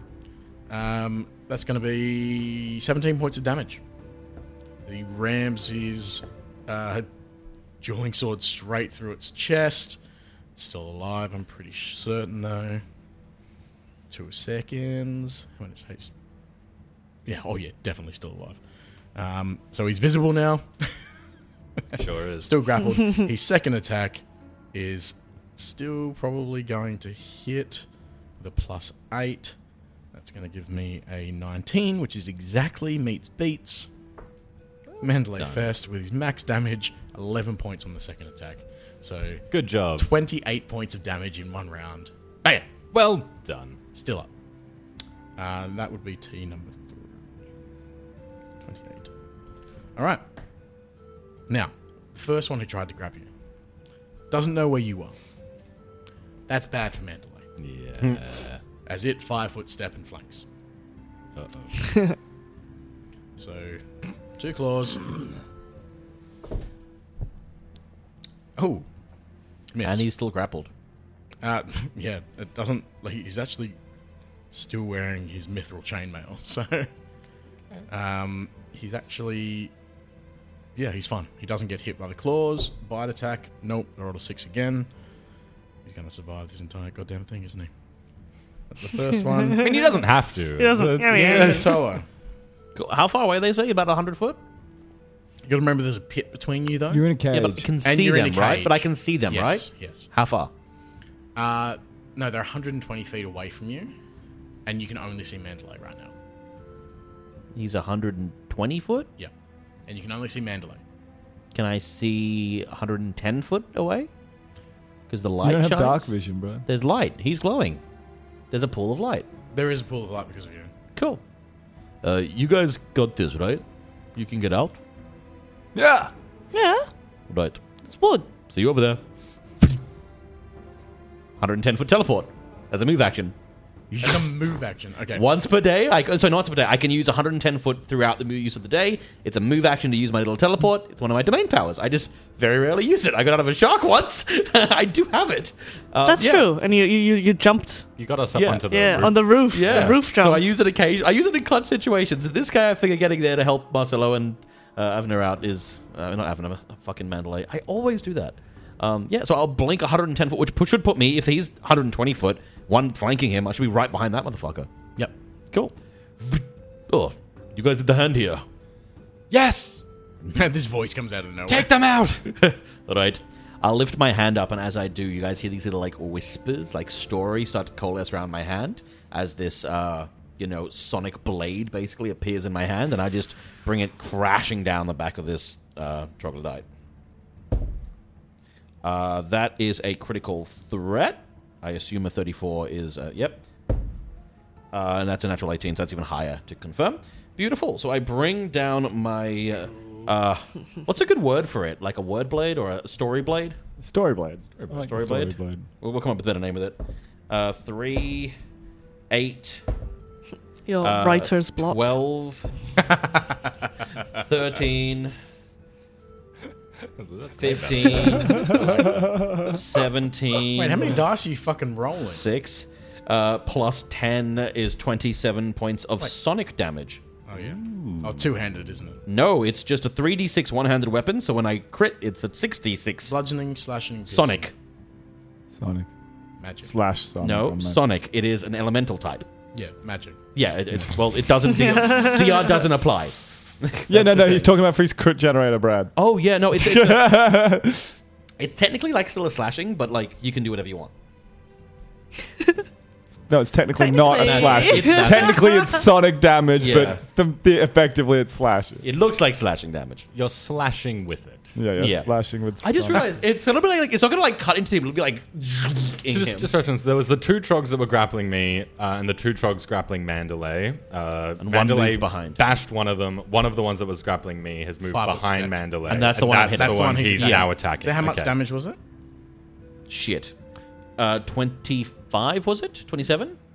Um, that's going to be 17 points of damage. He rams his uh, dueling sword straight through its chest. It's still alive, I'm pretty certain, though. Two seconds. How much haste? Yeah, oh, yeah, definitely still alive. Um, so he's visible now, Sure is. still grappled. his second attack is still probably going to hit the plus eight. That's going to give me a 19, which is exactly meets beats. Mandalay first with his max damage, 11 points on the second attack. So Good job. 28 points of damage in one round. Well done. Still up. Uh, that would be T number three. 28. All right. Now, the first one who tried to grab you doesn't know where you are. That's bad for Mandalay, Yeah. as it five foot step and flanks. Uh-oh. So, two claws. Oh, miss. And he's still grappled. Uh, yeah, it doesn't. Like, he's actually still wearing his mithril chainmail, so um, he's actually. Yeah, he's fine. He doesn't get hit by the claws. Bite attack. Nope. They're all a six again. He's going to survive this entire goddamn thing, isn't he? That's the first I one. mean, he doesn't have to. He doesn't. I mean, yeah, Toa. Cool. How far away they say? About hundred foot. You got to remember there's a pit between you, though. You're in a Yeah, but I cage. can And see you're in them, a right? cage. But I can see them, yes, right? Yes. How far? Uh, no, they're 120 feet away from you, and you can only see Mandalay right now. He's hundred and twenty foot. Yeah. And you can only see Mandalay. Can I see hundred and ten foot away? Because the light you don't have shines. dark vision, bro. There's light. He's glowing. There's a pool of light. There is a pool of light because of you. Cool. Uh, you guys got this, right? You can get out, Yeah. yeah, right? it's wood. See you over there. 110 foot teleport as a move action. It's a move action. Okay. Once per day, I so not once per day. I can use 110 foot throughout the mo- use of the day. It's a move action to use my little teleport. It's one of my domain powers. I just very rarely use it. I got out of a shark once. I do have it. Uh, That's yeah. true. And you you you, you jumped. You got us up Yeah. onto the yeah, roof. on the roof. Yeah, the roof jump. So I use it occasion. I use it in clutch situations. This guy, I figure, getting there to help Marcelo and uh, Avner out is uh, not Avner, fucking Mandalay. I always do that. Um, yeah, so I'll blink 110 foot, which pu- should put me if he's 120 foot, one flanking him. I should be right behind that motherfucker. Yep. Cool. Oh, you guys did the hand here. yes, this voice comes out of nowhere. take them out. All right. I'll lift my hand up, and as I do, you guys hear these little like whispers, like stories, start to coalesce around my hand as this, uh, you know, sonic blade basically appears in my hand, and I just bring it crashing down the back of this uh, troglodyte. Uh, that is a critical threat. I assume a 34 is, uh, yep. Uh, and that's a natural 18, so that's even higher to confirm. Beautiful. So I bring down my. Uh, uh, what's a good word for it? Like a word blade or a story blade? Storyblade. Story blade? We'll, we'll come up with a better name with it. Uh, 3, 8, Your uh, writer's block. 12, 13, 15, 17. Wait, how many dice are you fucking rolling? six uh, plus 10 is 27 points of sonic damage Oh, yeah. Oh, two handed, isn't it? no it's just a 3d6 one-handed weapon so when i crit it's a 66 Bludgeoning, slashing, piercing. sonic Sonic. Magic. Slash Sonic. no on that. sonic it is an elemental type yeah, magic. yeah it, it, well it doesn't DR, dr doesn't apply Yeah, no, no. He's talking about for his crit generator, Brad. oh yeah no it's, it's, a, it's technically like still a slashing but like you can do whatever you want No, it's technically, not a Technically. slash. It's not. technically, it's sonic damage, Yeah. but the, the, effectively, it's slash. Yeah, it looks like slashing damage You're slashing with it. yeah, Yeah. slashing with. i just sonic. realized it's gonna be like it's not gonna like cut into people it'll be like in So just, him. just for instance, there was the two trogs that were grappling me, uh, and the two trogs grappling Mandalay. Uh, And one Mandalay moved behind. bashed one of them. One of the ones that was grappling me has moved Five behind upstairs. Mandalay, And that's the one I'm hitting. that's That's the one he's attacking. now attacking. So, how much Okay. damage was it? Shit. Uh, 25, was it? 27? I